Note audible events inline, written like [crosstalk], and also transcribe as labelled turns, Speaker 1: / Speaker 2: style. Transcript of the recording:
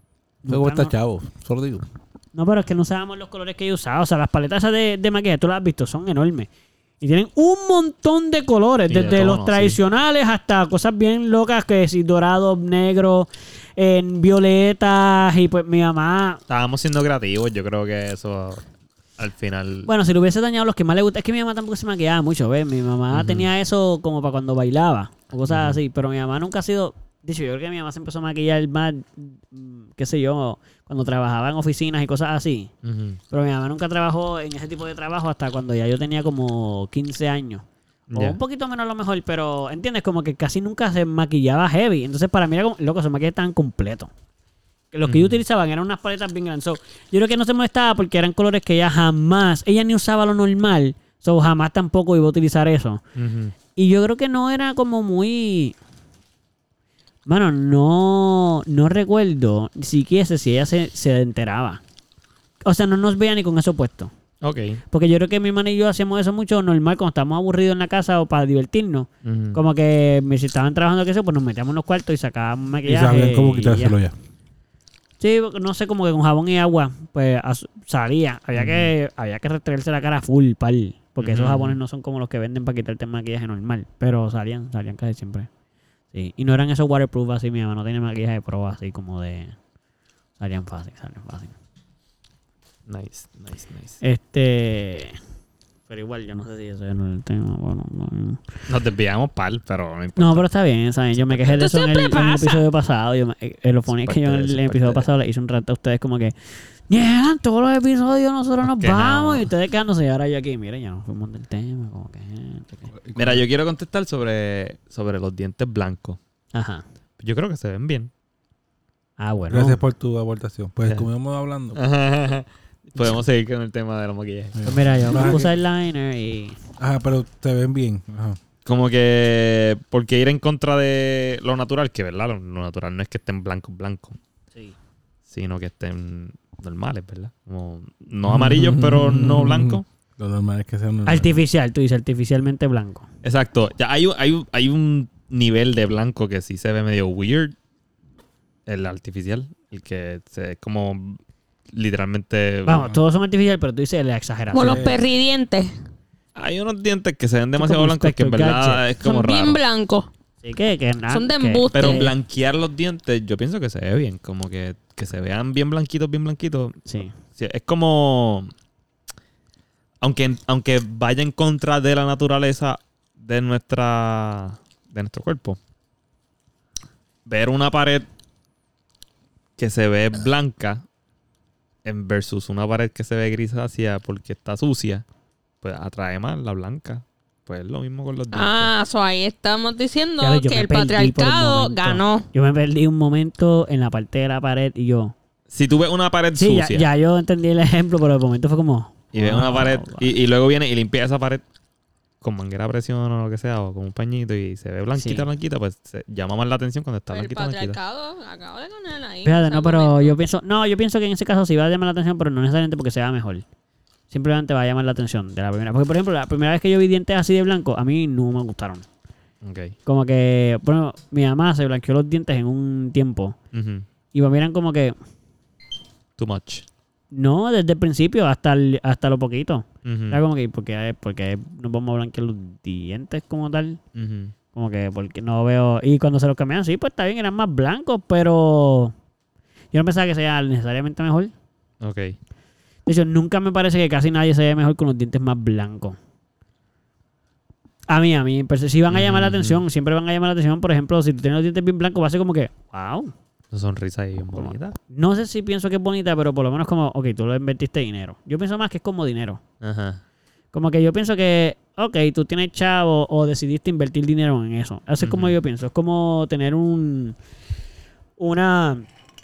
Speaker 1: Luego
Speaker 2: Nunca no-
Speaker 1: está este chavo, solo digo.
Speaker 2: No, pero es que no sabemos los colores que yo usaba. O sea, las paletas esas de, de maquillaje, tú las has visto, son enormes. Y tienen un montón de colores,
Speaker 3: Y de
Speaker 2: desde
Speaker 3: tonos,
Speaker 2: los tradicionales hasta cosas bien locas que si dorado, negro, en violetas y pues mi mamá.
Speaker 3: Estábamos siendo creativos, yo creo que eso al final...
Speaker 2: Bueno, si le hubiese dañado los que más le gusta, es que mi mamá tampoco se maquillaba mucho, ¿ves? Mi mamá tenía eso como para cuando bailaba o cosas así, pero mi mamá nunca ha sido. Dicho, yo creo que mi mamá se empezó a maquillar más, mm, qué sé yo, cuando trabajaba en oficinas y cosas así.
Speaker 3: Ujú.
Speaker 2: Pero mi mamá nunca trabajó en ese tipo de trabajo hasta cuando ya yo tenía como 15 años. O
Speaker 3: Ya.
Speaker 2: un poquito menos a lo mejor, pero entiendes, como que casi nunca se maquillaba heavy. Entonces para mí era como, loco, se maquillaje tan completo. Que Los que yo utilizaban eran unas paletas bien grandes. So, yo creo que no se molestaba porque eran colores que ella jamás, ella ni usaba lo normal. So, jamás tampoco iba a utilizar eso.
Speaker 3: Ujú.
Speaker 2: Y yo creo que no era como muy. Mano, no, no recuerdo siquiese si ella se, se enteraba. O sea, no nos veía ni con eso puesto.
Speaker 3: Ok.
Speaker 2: Porque yo creo que mi hermana y yo hacíamos eso mucho normal cuando estábamos aburridos en la casa o para divertirnos.
Speaker 1: Mm.
Speaker 3: Ujú.
Speaker 2: Como que me- si estaban trabajando que eso, pues nos metíamos en los cuartos y sacábamos
Speaker 1: Y
Speaker 2: maquillaje.
Speaker 1: sabían cómo
Speaker 2: y
Speaker 1: quitárselo
Speaker 2: ya.
Speaker 1: ya.
Speaker 2: Sí, porque no sé, como que con jabón y agua, pues as- salía. Había que había que restregarse la cara full, pal. Porque esos
Speaker 3: Ujú.
Speaker 2: jabones no son como los que venden para quitarte el maquillaje normal. Pero salían, salían casi siempre. Sí. Y no eran esos waterproof así, mi mamá no tenía maquillaje de pro así como de... Salían fácil, salían fácil.
Speaker 3: Nice, nice, nice.
Speaker 2: Este... Pero igual, yo no sé si eso es el tema. bueno, no.
Speaker 3: Nos desviamos pal, pero no importa.
Speaker 2: No, pero está bien, ¿saben? Yo me quejé de eso
Speaker 4: Esto
Speaker 2: en el,
Speaker 4: siempre
Speaker 2: en el
Speaker 4: pasa.
Speaker 2: episodio pasado. Yo me- eh, lo funny es que yo en
Speaker 3: parte
Speaker 2: el
Speaker 3: de- es
Speaker 2: episodio
Speaker 3: parte de-
Speaker 2: pasado le hice un rato a ustedes como que... Niegan todos los episodios, nosotros nos
Speaker 3: Que no.
Speaker 2: vamos y ustedes quedándose. Y ahora yo aquí, miren, ya nos fuimos del tema, como que... gente que-
Speaker 3: Mira, yo quiero contestar sobre, sobre los dientes blancos.
Speaker 2: Ajá.
Speaker 3: Yo creo que se ven bien.
Speaker 2: Ah, bueno.
Speaker 1: Gracias por tu aportación. Pues
Speaker 3: Ya.
Speaker 1: estuvimos hablando.
Speaker 3: Podemos seguir con el tema de los maquillajes.
Speaker 2: Pues mira, yo me
Speaker 1: Ajá.
Speaker 2: puse eyeliner y...
Speaker 1: Ajá, pero te ven bien. Ajá.
Speaker 3: Como que, porque ir en contra de lo natural, que verdad, lo, lo natural no es que estén blancos, blancos,
Speaker 2: Sí.
Speaker 3: sino que estén normales, ¿verdad? Como, no amarillos, pero
Speaker 2: [laughs]
Speaker 3: no blancos.
Speaker 1: Lo normal es que sean normales.
Speaker 2: Artificial, tú dices, artificialmente blanco.
Speaker 3: Exacto. Ya hay, un- hay, un- hay un nivel de blanco que sí se ve medio weird. El artificial. El que se como literalmente.
Speaker 2: Vamos, todos son artificial, pero tú dices la
Speaker 4: Como
Speaker 2: exageración.
Speaker 4: los perridientes.
Speaker 3: Hay unos dientes que se ven demasiado
Speaker 2: como
Speaker 3: blancos que en
Speaker 2: Inspector
Speaker 3: verdad es como
Speaker 4: Son bien
Speaker 3: raro.
Speaker 4: blancos.
Speaker 2: Así que, que nada,
Speaker 4: Son de
Speaker 2: que-
Speaker 4: embuste.
Speaker 3: Pero blanquear los dientes, yo pienso que se ve bien. Como que, que se vean bien blanquitos, bien blanquitos.
Speaker 2: Sí.
Speaker 3: Sí, es como. Aunque, aunque vaya en contra de la naturaleza de nuestra. de nuestro cuerpo. Ver una pared que se ve blanca en versus una pared que se ve grisácea porque está sucia, pues atrae más la blanca. Pues es lo mismo con los dientes.
Speaker 4: Ah, so ahí estamos diciendo
Speaker 2: Ya ves, yo
Speaker 4: que
Speaker 2: me
Speaker 4: el
Speaker 2: perdí por un
Speaker 4: patriarcado
Speaker 2: momento.
Speaker 4: ganó.
Speaker 2: Yo me perdí un momento en la parte de la pared y yo...
Speaker 3: Si tú ves una pared
Speaker 2: Sí, ya,
Speaker 3: sucia
Speaker 2: ya yo entendí el ejemplo, pero el momento fue como...
Speaker 3: y ves una
Speaker 2: wow,
Speaker 3: pared y, y luego viene y limpia esa pared con manguera a presión o lo que sea, o con un pañito y se ve blanquita,
Speaker 2: Sí.
Speaker 3: blanquita, pues se llama más la atención cuando está
Speaker 4: El
Speaker 3: blanquita, blanquita.
Speaker 4: patriarcado acaba de ganar ahí.
Speaker 2: Fíjate,
Speaker 4: ese
Speaker 2: no, pero
Speaker 4: argumento.
Speaker 2: yo pienso, no, yo pienso que en ese caso sí va a llamar la atención, pero no necesariamente porque sea mejor. Simplemente va a llamar la atención de la primera. Porque, por ejemplo, la primera vez que yo vi dientes así de blanco, a mí no me gustaron.
Speaker 3: Ok.
Speaker 2: Como que, bueno, mi mamá se blanqueó los dientes en un tiempo.
Speaker 3: Ujú.
Speaker 2: Y me miran como que,
Speaker 3: Too much.
Speaker 2: no, desde el principio hasta el- hasta lo poquito.
Speaker 3: Ujú.
Speaker 2: Era como que, porque porque nos vamos a blanquear los dientes como tal.
Speaker 3: Ujú.
Speaker 2: Como que porque no veo. Y cuando se los cambiaron, sí, pues está bien, eran más blancos, pero yo no pensaba que sea necesariamente mejor.
Speaker 3: Ok.
Speaker 2: De hecho, nunca me parece que casi nadie se ve mejor con los dientes más blancos. A mí, a mí, pero si van a llamar la
Speaker 3: Ujú.
Speaker 2: atención, siempre van a llamar la atención. Por ejemplo, si tú tienes los dientes bien blancos, va a ser como que, wow.
Speaker 3: Su sonrisa ahí bien bonita.
Speaker 2: No sé si pienso que es bonita, pero por lo menos como, ok, tú lo invertiste dinero. Yo pienso más que es como dinero.
Speaker 3: Ajá.
Speaker 2: Como que yo pienso que, ok, tú tienes chavo o decidiste invertir dinero en eso. Eso es como
Speaker 3: Ujú.
Speaker 2: yo pienso. Es como tener un. Una.